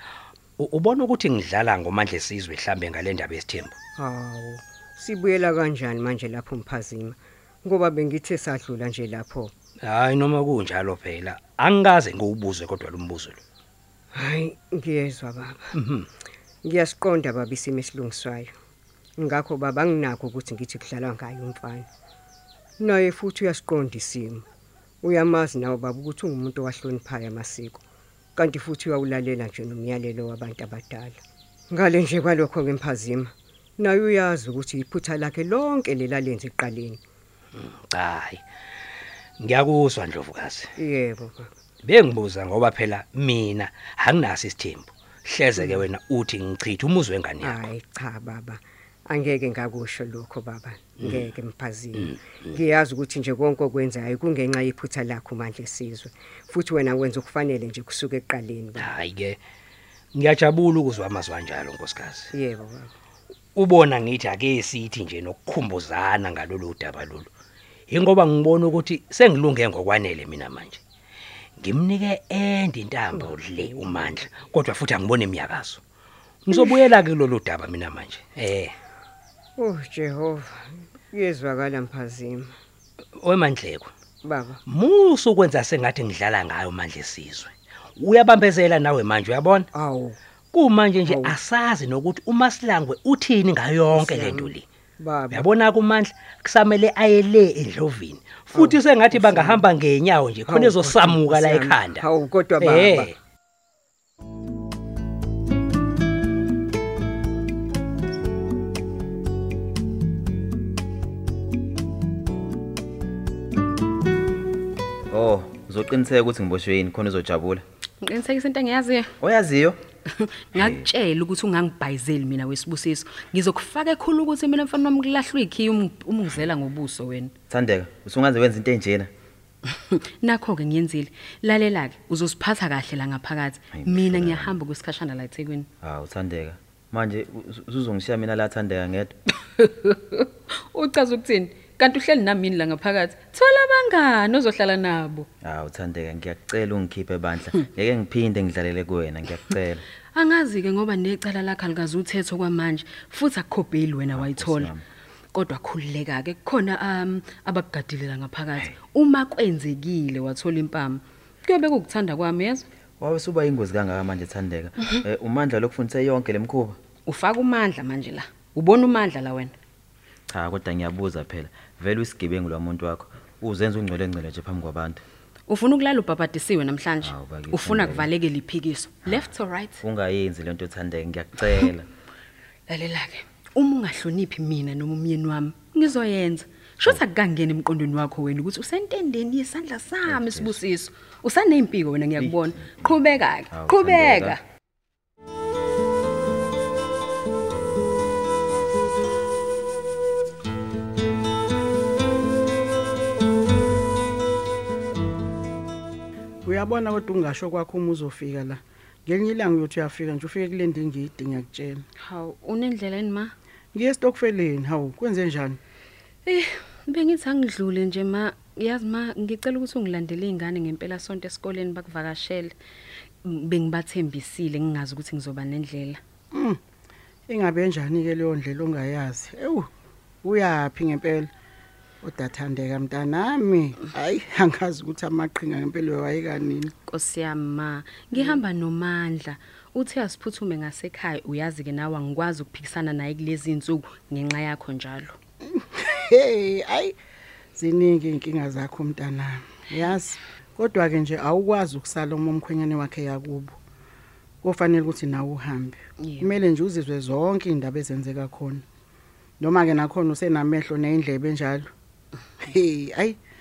U- Ubona ukuthi ngidlala ngomandla esizwe mhlambe ngale ndaba yesithembu. Hawu. Sibuyela kanjani manje lapho mphazima? Ngoba bengithe sadlula nje lapho. Hayi noma kunjalo phela. Angikaze ngiwubuze kodwa lo mbuzo lo. Hayi ngiyezwa baba. Ngiyasiqonda baba isimo esilungiswayo. Ngakho baba nginakho ukuthi ngithi kudlalwa ngayo umfana. Naye futhi uyasiqonda isimo. Uyamazi nawe baba ukuthi ungumuntu owahloniphayo amasiko. Kanti futhi uyawulalela nje nomyalelo wabantu abadala. Ngale nje kwalokho ngemphazima. Naye uyazi ukuthi iphutha lakhe lonke lelalenze eqaleni. Hayi. Ngiyakuzwa Ndlovukazi. Yebo baba. Bengibuza ngoba phela mina anginaso isithembu. Hleze ke wena uthi ngichitha umuzi wengane yakho. Hayi cha baba. Angeke ngakusho lokho baba. Ngeke mphazini. Ngiyazi ukuthi nje konke okwenzayo kungenxa yephutha lakho manje esizwe. Futhi wena wenza okufanele nje kusuka eqaleni baba. Hayi ke. Ngiyajabula ukuzwa amazwi kanjalo nkosikazi. Yebo baba. ubona ngithi ake sithi nje nokukhumbuzana ngalolu daba lolu ingoba ngibona ukuthi sengilunge ngokwanele mina manje ngimnike ende intambo le umandla kodwa futhi angibone imiyakazo ngizobuyela kulolu daba mina manje eh Oh Jehova. Yezwakala mphazima. wemandleko Baba. musu kwenza sengathi ngidlala ngayo manje sizwe uyabambezela nawe manje uyabona Awu. kumanje nje asazi nokuthi umasilangwe uthini ngayo yonke lento le Baba. uyabona kumandla kusamele aye le endlovini futhi sengathi bangahamba ngenyawo nje khona ezosamuka la ekhanda Hawu kodwa baba. Oh, uzoqiniseka ukuthi ngiboshwe yini khona uzojabula. Ngiqinisekisa into engiyaziyo. Oyaziyo? Ngakutshela ukuthi ungangibhayizeli mina wesibusiso. Ngizokufaka ekhulu ukuthi mina mfana wami kulahlwa ikhiya uma ungizela ngobuso wena. Thandeka, usungaze wenza into enjena. nakho ke ngiyenzile lalela ke uzosiphatha kahle la ngaphakathi Hayi, mina mhlawumbe. ngiyahamba kwesikhashana la eThekwini hawu Thandeka manje uz- uzongishiya mina la Thandeka ngedwa uchaza ukuthini kanti uhleli nami la ngaphakathi? Thola abangani ozohlala nabo. Hawu Thandeka ngiyakucela ungikhiphe bandla. Ngeke ngiphinde ngidlalele kuwena ngiyakucela angazi ke ngoba necala lakhe alikazi uthetho kwamanje futhi akukhobheli wena wayithola. yami. kodwa khulileka ke kukhona um abakugadile la ngaphakathi. Uma kwenzekile wathola impama kuyobe kukuthanda kwami yezwa wawe suba ingozi kangaka manje Thandeka? Eh, umandla lokufundisa yonke lemkhuba ufaka umandla manje la. Ubona umandla la wena. Cha kodwa ngiyabuza phela. Vele usigebengu lomuntu wakho uzenza ungcwele ngcwele nje phambi kwabantu. Ufuna ukulala ubhabhadisiwe namhlanje? Hawu, bakithi, ufuna Thandeka. kuvaleke liphikiso? Left or right? Ungayenzi lento Thandeka ngiyakucela lalela ke uma ungahloniphi mina noma umyeni wami ngizoyenza. Shothi akukangeni emqondweni wakho wena ukuthi usentendeni yesandla sami sibusiso usanempiko wena ngiyakubona. Qhubeka ke Hawu, qhubeka. Thandeka. Uyabona kodwa ungasho kwakho uma uzofika la ngelinye ilanga uyothi uyafika nje ufike kule ndingidi ngiyakutshela hawu unendlela yini ma ngiye esitokfeleni hawu kwenze njani eh bengithi angidlule nje ma yazi ma ngicela ukuthi ungilandele izingane ngempela sonto esikoleni bakuvakashele M- bengibathembisile ngingazi ukuthi ngizoba nendlela Mm. Ingabe njani ke leyo ndlela ongayazi? Ewu. Uyapi ngempela? Udathandeka mntanami. Hayi angazi ukuthi amaqhinga ngempela wayekanini. Nkosi yami ma ngihamba nomandla uthe asiphuthume ngasekhaya uyazi ke nawe angikwazi ukuphikisana naye kulezi insuku ngenxa yakho njalo Hey, ayi ziningi inkinga zakho mntanami. Yazi. Kodwa ke nje awukwazi ukusala uma umkhwenyane wakhe yakubo. Kufanele ukuthi nawe uhambe. Yebo. Kumele nje uzizwe zonke indaba ezenzeka khona. Noma ke nakhona usenamehlo neindlebe njalo. Hey, ayi.